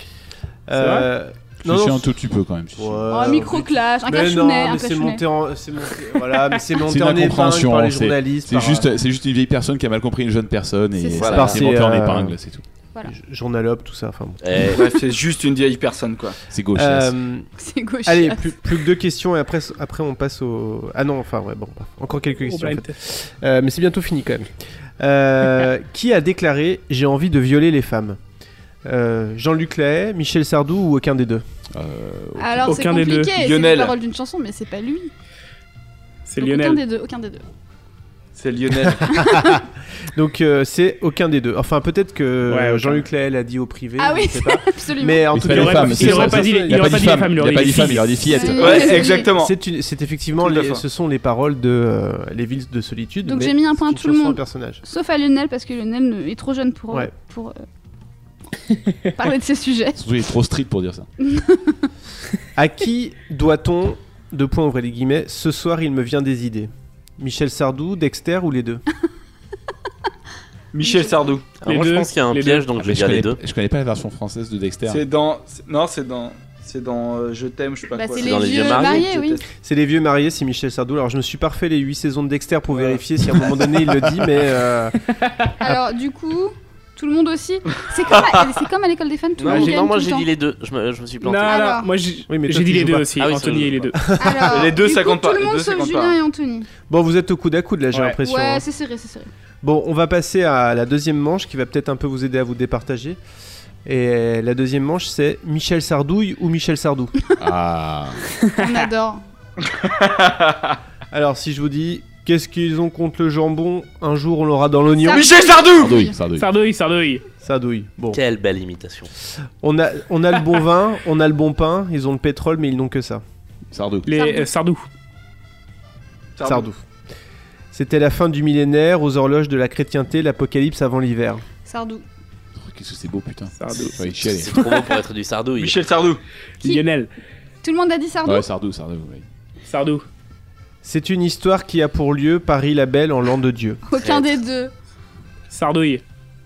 Euh, Je suis un tout petit peu quand même. je suis- Ouais, Oh, un micro clash, un Euh, Mais clashounet, non, un mais c'est clashounet. monté en, c'est monté, voilà, mais c'est monté une en épingle incompréhension, par les c'est- journalistes. C'est par, euh, juste, c'est juste une vieille personne qui a mal compris une jeune personne et C'est ça ça. a Par été ses, monté en euh, épingle, c'est tout. Voilà. j- Journalope, tout ça. Enfin, bon. Eh, Bref, c'est juste une vieille personne, quoi. C'est gauche. Euh, C'est gauche. allez, plus, plus que deux questions et après, après on passe au. Ah non, enfin ouais, bon, bref, encore quelques Oh, questions. en blind fait. test. Euh, mais c'est bientôt fini quand même. Euh, qui a déclaré j'ai envie de violer les femmes Euh, Jean-Luc Lahaye, Michel Sardou ou aucun des deux Alors c'est aucun des deux. compliqué, c'est les Lionel. paroles d'une chanson, mais c'est pas lui. C'est Donc, Aucun Lionel. des deux, aucun des deux. C'est Lionel. Donc euh, c'est aucun des deux. Enfin peut-être que Ouais, aucun. Jean-Luc Lahaye l'a dit au privé. Ah je oui, sais pas. absolument. Mais en Il tout fallait cas, les femmes, c'est c'est- il aurait pas dit les- Il a aurait pas dit femme, il aurait a pas dit dit fille. femme, il aurait dit fillette. C'est- ouais, c'est- exactement. C'est une- c'est effectivement, Tout à les- fait. ce sont les paroles de euh, les villes de solitude. Donc mais j'ai mis un point à c'est tout une le chanson, un monde, personnage. sauf à Lionel parce que Lionel ne- est trop jeune pour euh, Ouais. pour euh, parler de ces sujets. Surtout, il est trop strict pour dire ça. À qui doit-on deux points ouvrez les guillemets Ce soir, il me vient des idées. Michel Sardou, Dexter ou les deux Michel Sardou. alors Les moi, je deux, pense qu'il y a un les piège, deux. donc Ah, je mais vais je, dire les connais, deux. je connais pas la version française de Dexter. C'est dans. c'est- Non, c'est dans. C'est dans euh, Je t'aime, je sais pas Bah, quoi. c'est dans les les vieux vieux mariés, Je oui. déteste. C'est les vieux mariés, c'est Michel Sardou. Alors je me suis parfait les 8 saisons de Dexter pour vérifier si à un moment donné il le dit, mais euh, Alors du coup, tout le monde aussi. C'est comme à, c'est comme à l'école des fans, tout le Ah, monde j'ai- gagne non, moi tout le j'ai temps. dit les deux, je me, je me suis Ah, Non, planté. non, Alors. moi j'ai Oui, mais toi, j'ai dit tu les joues deux pas. aussi, Ah oui, ça, Anthony je et les joue deux. Alors, Les deux, du ça coup, compte pas, Tout les le monde deux, ça sauf compte pas. Julien et Anthony. bon, vous êtes au coude à coude là, j'ai Ouais. l'impression. Ouais, hein. c'est serré, c'est serré. Bon, on va passer à la deuxième manche qui va peut-être un peu vous aider à vous départager. Et la deuxième manche, c'est Michel Sardouille ou Michel Sardou. Ah, On adore. Alors si je vous dis, qu'est-ce qu'ils ont contre le jambon Un jour on l'aura dans l'oignon. Ça- Michel Sardou Sardouille, Sardouille. Sardouille, Sardouille. Sardouille. Bon, Quelle belle imitation. on a, on a le bon vin, on a le bon pain, ils ont le pétrole, mais ils n'ont que ça. Sardou. Les euh, Sardou. Sardou. C'était la fin du millénaire, aux horloges de la chrétienté, l'apocalypse avant l'hiver. Sardou. Oh, Qu'est-ce que c'est beau, putain. Sardou. Ouais, chialer. C'est trop beau pour être du sardouille. Michel Sardou. Qui Lionel. Tout le monde a dit Sardou. Ouais, Sardou, Sardou. ouais. Sardou. C'est une histoire qui a pour lieu Paris la Belle en l'an de Dieu. aucun des deux. Sardouille.